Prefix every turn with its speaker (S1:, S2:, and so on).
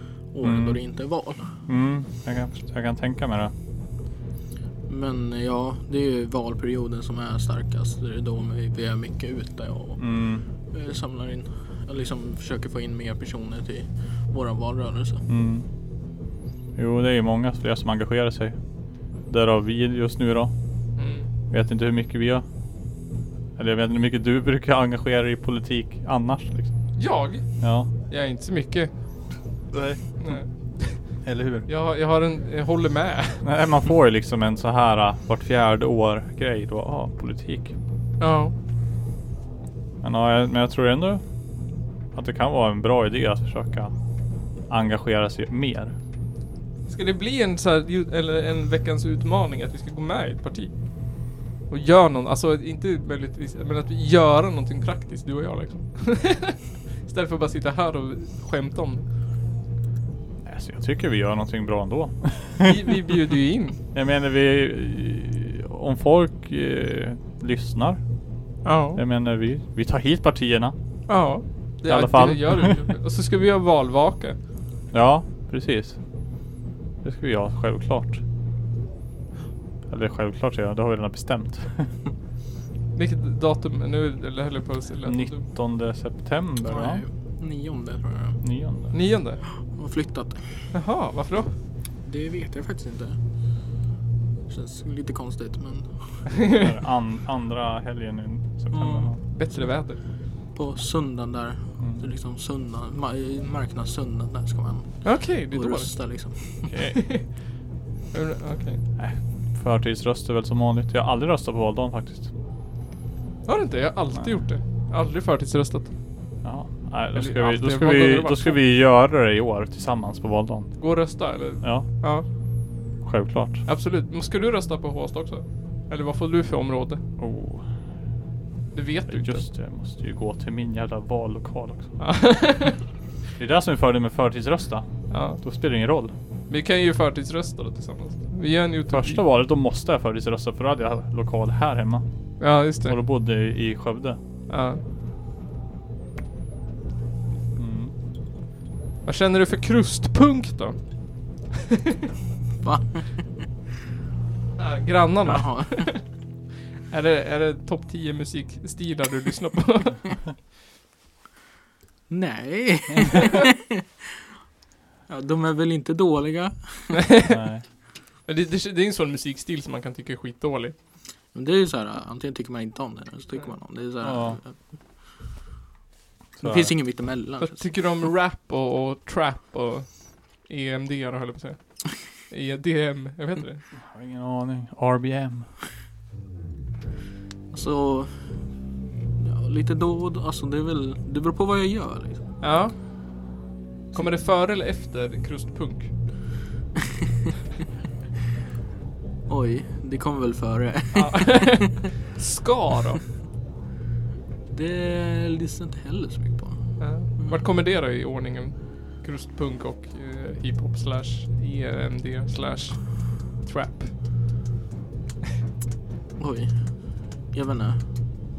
S1: åren
S2: Mm.
S1: då det inte är val.
S2: Mm. Jag, kan, jag kan tänka mig det.
S1: Men eh, ja, det är ju valperioden som är starkast. Det är då vi, vi är mycket ute och
S2: Mm.
S1: eh, samlar in, eller liksom försöker få in mer personer till våra valrörelse.
S2: Mm. Jo, det är ju många fler som engagerar sig. Därav vi just nu då.
S3: Mm.
S2: Vet inte hur mycket vi har. Eller jag vet inte hur mycket du brukar engagera dig i politik annars liksom.
S3: Jag?
S2: Ja.
S3: Jag är inte så mycket.
S2: Nej.
S3: Nej.
S2: Eller hur?
S3: Jag, jag har en, jag håller med.
S2: Nej, man får ju liksom en så här ah, vart fjärde år grej då. Ja, ah, politik.
S3: Ja.
S2: Men, ja, jag, men jag tror ändå att det kan vara en bra idé att försöka engagera sig mer.
S3: Ska det bli en, så här, ju- eller en veckans utmaning att vi ska gå med i ett parti? Och göra någon, alltså inte möjligtvis, men att vi gör någonting praktiskt, du och jag liksom. Istället för att bara sitta här och skämta om.
S2: Alltså, jag tycker vi gör någonting bra ändå.
S3: Vi, vi bjuder ju in.
S2: Jag menar vi... Om folk eh, lyssnar.
S3: Ja.
S2: Jag menar vi, vi tar hit partierna.
S3: Ja. Det,
S2: I alla fall.
S3: Det gör du. Och så ska vi göra valvaka.
S2: Ja, precis. Det ska vi göra, självklart. Eller självklart säger jag, det har vi redan bestämt.
S3: Vilket datum? Nu eller höll jag på att säga.
S2: 19 september, ja.
S1: Nej, eh, Nionde tror jag.
S2: Nionde.
S3: Nionde?
S1: Har flyttat.
S3: Jaha, varför då?
S1: Det vet jag faktiskt inte. Känns lite konstigt men
S2: Eller An, andra helgen i september.
S1: Mm.
S2: va?
S3: Bättre väder.
S1: på söndagen där, det är
S2: Mm.
S1: liksom söndag, ma- i marknadssöndagen där ska man
S3: Okej, det
S1: gå
S3: är
S1: och
S3: då.
S1: rösta liksom.
S3: Ur- Okej.
S2: Nej, Förtidsröster Mm. väl som vanligt. Jag har aldrig röstat på valdagen faktiskt.
S3: Har du inte? Jag har alltid
S2: Nej.
S3: gjort det. Aldrig förtidsröstat.
S2: Ja, nej, då
S3: Eller
S2: ska, vi,
S3: alltid,
S2: då, ska
S3: valdagen har
S2: vi,
S3: det varit
S2: då ska
S3: så.
S2: vi göra det i år tillsammans på valdagen.
S3: Gå och rösta eller?
S2: Ja,
S3: Ja,
S2: självklart.
S3: absolut. Men ska du rösta på Håsta också? Eller vad får du för område?
S2: Oh,
S3: Det vet du inte.
S2: just det, jag måste ju gå till min jävla vallokal också.
S3: Ja.
S2: Det är det som är fördelen med förtidsrösta.
S3: ja.
S2: Då spelar det ingen roll.
S3: Vi kan ju förtidsrösta då tillsammans. Vi gör en youtube
S2: Första valet då måste jag förtidsrösta för då hade jag lokal här hemma.
S3: Ja, just
S2: Och då
S3: det.
S2: bodde jag i Skövde.
S3: Ja.
S2: Mm.
S3: Vad känner du för krustpunk då?
S1: Va?
S3: Ja, grannarna.
S1: Jaha.
S3: Är det, är det topp 10 musikstilar du lyssnar på?
S1: Nej. ja, de är väl inte dåliga.
S2: Nej.
S3: Men det, det, det är en sån musikstil som man kan tycka är skitdålig.
S1: Men det är ju så här, äh, antingen tycker man inte om det eller så tycker man om det. Det, är så här, äh,
S2: Ja.
S1: det finns inget mittemellan. liksom.
S3: Vad tycker du om rap och, och trap och E EMD höll jag på att säga. EDM, jag vet inte det.
S2: Jag har ingen aning. RBM.
S1: Så ja, lite då och då, alltså det är väl, det beror på vad jag gör liksom.
S3: Ja. Kommer det före eller efter krustpunk?
S1: Oj, det kommer väl före.
S3: Ja. Ska då?
S1: Det lyssnar inte heller så mycket på.
S3: Ja. Vart kommer det då i ordningen? Krustpunk och eh, hiphop slash EMD slash trap.
S1: Oj, jag vet inte.